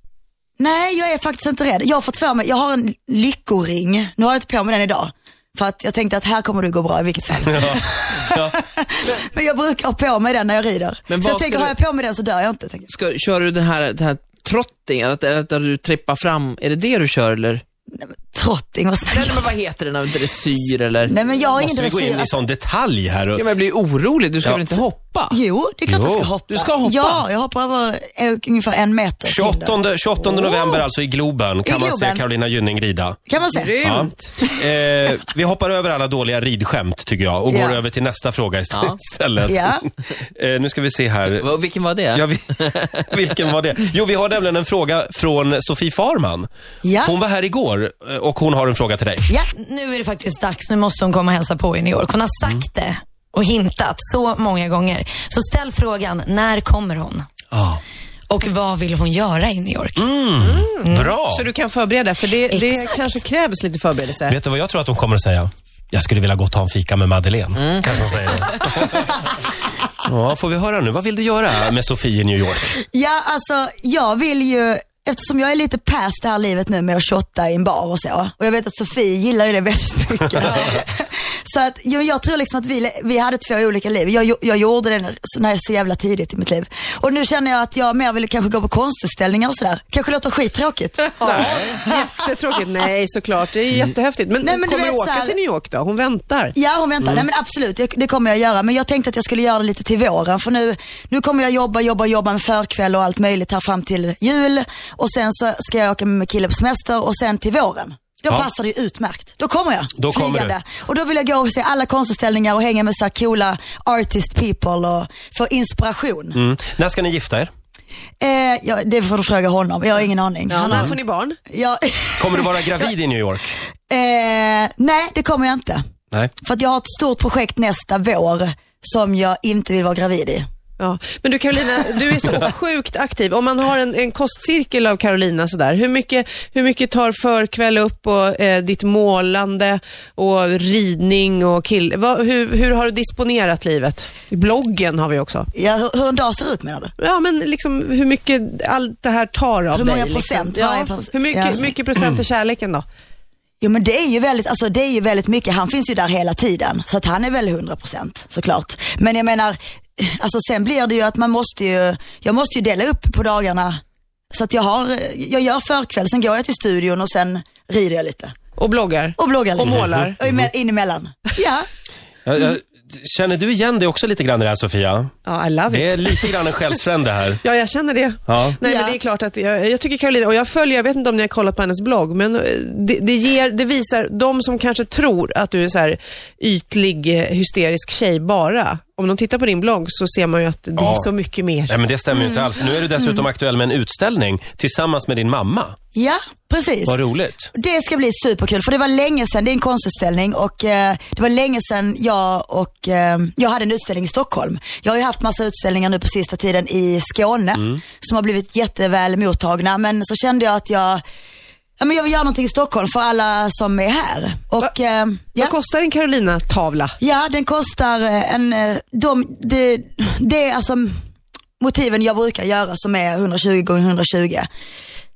Nej, jag är faktiskt inte rädd. Jag har fått för mig, jag har en lyckoring. Nu har jag inte på mig den idag. För att jag tänkte att här kommer det gå bra i vilket fall. Ja. Men jag brukar ha på mig den när jag rider. Men så jag vad tänker, ska har jag på mig den så dör jag inte. Tänker. jag. Ska, kör du den här, den här trotting, eller att- eller att du trippar fram, är det det du kör eller? Trotting, vad snackar Eller jag men vad heter det, när dressyr eller? Nej men jag har ingen Måste vi gå in dressyr. i sån detalj här? Ja, men jag blir orolig, du ska väl inte hoppa? Jo, det är klart jag ska Jo, hoppa. du ska hoppa. Ja, jag hoppar över eh, ungefär en meter. 28, 28 november alltså i Globen kan I man se Globen. Carolina Gynning rida. Kan man säga. Ja. Grymt. Eh, vi hoppar över alla dåliga ridskämt tycker jag och går Ja. över till nästa fråga ist- Ja. istället. Ja. Eh, nu ska vi se här. Va- Vilken var det? Ja, vi, vilken var det? Jo, vi har nämligen en fråga från Sofie Farman. Ja. Hon var här igår eh, och hon har en fråga till dig. Ja. nu är det faktiskt dags. Nu måste hon komma och hälsa på i New York. Hon har sagt det och hintat så många gånger. Så ställ frågan, när kommer hon? Och vad vill hon göra i New York? Ah, Bra! Mm. Så du kan förbereda, för det, det Exakt. kanske krävs lite förberedelse. Vet du vad jag tror att hon kommer att säga? Jag skulle vilja gå och ta en fika med Madeleine. Mm. Kanske hon säger. ja, får vi höra nu. Vad vill du göra med Sofie i New York? Ja, alltså jag vill ju, eftersom jag är lite past det här livet nu med att shotta i en bar och så. Och jag vet att Sofie gillar ju det väldigt mycket. så att jo, jag tror liksom att vi, vi hade två olika liv. Jag, jag gjorde det när, när jag så jävla tidigt i mitt liv. Och nu känner jag att jag mer vill kanske gå på konstutställningar och sådär. Kanske låter skittråkigt. Jättetråkigt. Nej, såklart. Det är jättehäftigt. Men, Nej, men du kommer vet du åka så här- till New York då? Hon väntar. Ja, hon Mm. väntar. Nej men absolut, det- det kommer jag göra. Men jag tänkte att jag skulle göra det lite till våren. För nu, nu kommer jag jobba, jobba, jobba med förkväll och allt möjligt här fram till jul. Och sen så ska jag åka med killen på semester och sen till våren. Då Ja. passar det ju utmärkt. Då kommer jag Då kommer flygande. och då vill jag gå och se alla konstutställningar och hänga med så här coola artist people och få inspiration. Mm. När ska ni gifta er? Eh, ja, det får du fråga honom, jag har ingen aning. Ja, Han när har, får ni barn? jag, Kommer du vara gravid i New York? eh, nej, det kommer jag inte. Nej. För att jag har ett stort projekt nästa vår som jag inte vill vara gravid i. Ja. Men du Carolina, du är så sjukt aktiv. Om man har en, en kostcirkel av Carolina sådär, hur mycket, hur mycket tar förkväll upp och eh, ditt målande och ridning och kill... Vad- hur, hur har du disponerat livet? Bloggen har vi också. Ja, hur, hur en dag ser ut menar du? Ja, men liksom hur mycket allt det här tar av Hur dig. många Liksom. procent? Ja, Varje procent? hur mycket, Ja. Mm. hur mycket procent är kärleken då? Jo men det är ju väldigt, alltså det är ju väldigt mycket, han finns ju där hela tiden. Så att han är väl 100% såklart. Men jag menar, alltså sen blir det ju att man måste ju, jag måste ju dela upp på dagarna. Så att jag har, jag gör förkväll, sen går jag till studion och sen rider jag lite. Och bloggar? Och bloggar Och lite. målar. Och ime- inemellan. Ja, Jag, jag Känner du igen det också lite grann i det här Sofia? Ja, I love it. Det är lite grann en själsfrände här. Ja, jag känner det. Ja. Nej, Ja. men det är klart att jag, jag tycker Carolina, och jag följer, jag vet inte om ni har kollat på hennes blogg, men eh, det, det, ger, det visar de som kanske tror att du är så här ytlig, eh, hysterisk tjej bara. Om de tittar på din blogg så ser man ju att det Ja. är så mycket mer. Nej men det stämmer ju inte alls. Nu är du dessutom aktuell med en utställning tillsammans med din mamma. Ja, precis. Vad roligt. Det ska bli superkul för det var länge sedan, det är en konstutställning och eh, det var länge sedan jag och eh, jag hade en utställning i Stockholm. Jag har ju haft massa utställningar nu på sista tiden i Skåne Mm. som har blivit jätteväl mottagna men så kände jag att jag, ja, men jag vill göra någonting i Stockholm för alla som är här. Och, eh, ja. Vad kostar en Carolina-tavla? Ja, den kostar eh, en, eh, de, det, det är alltså motiven jag brukar göra som är 120 gånger 120.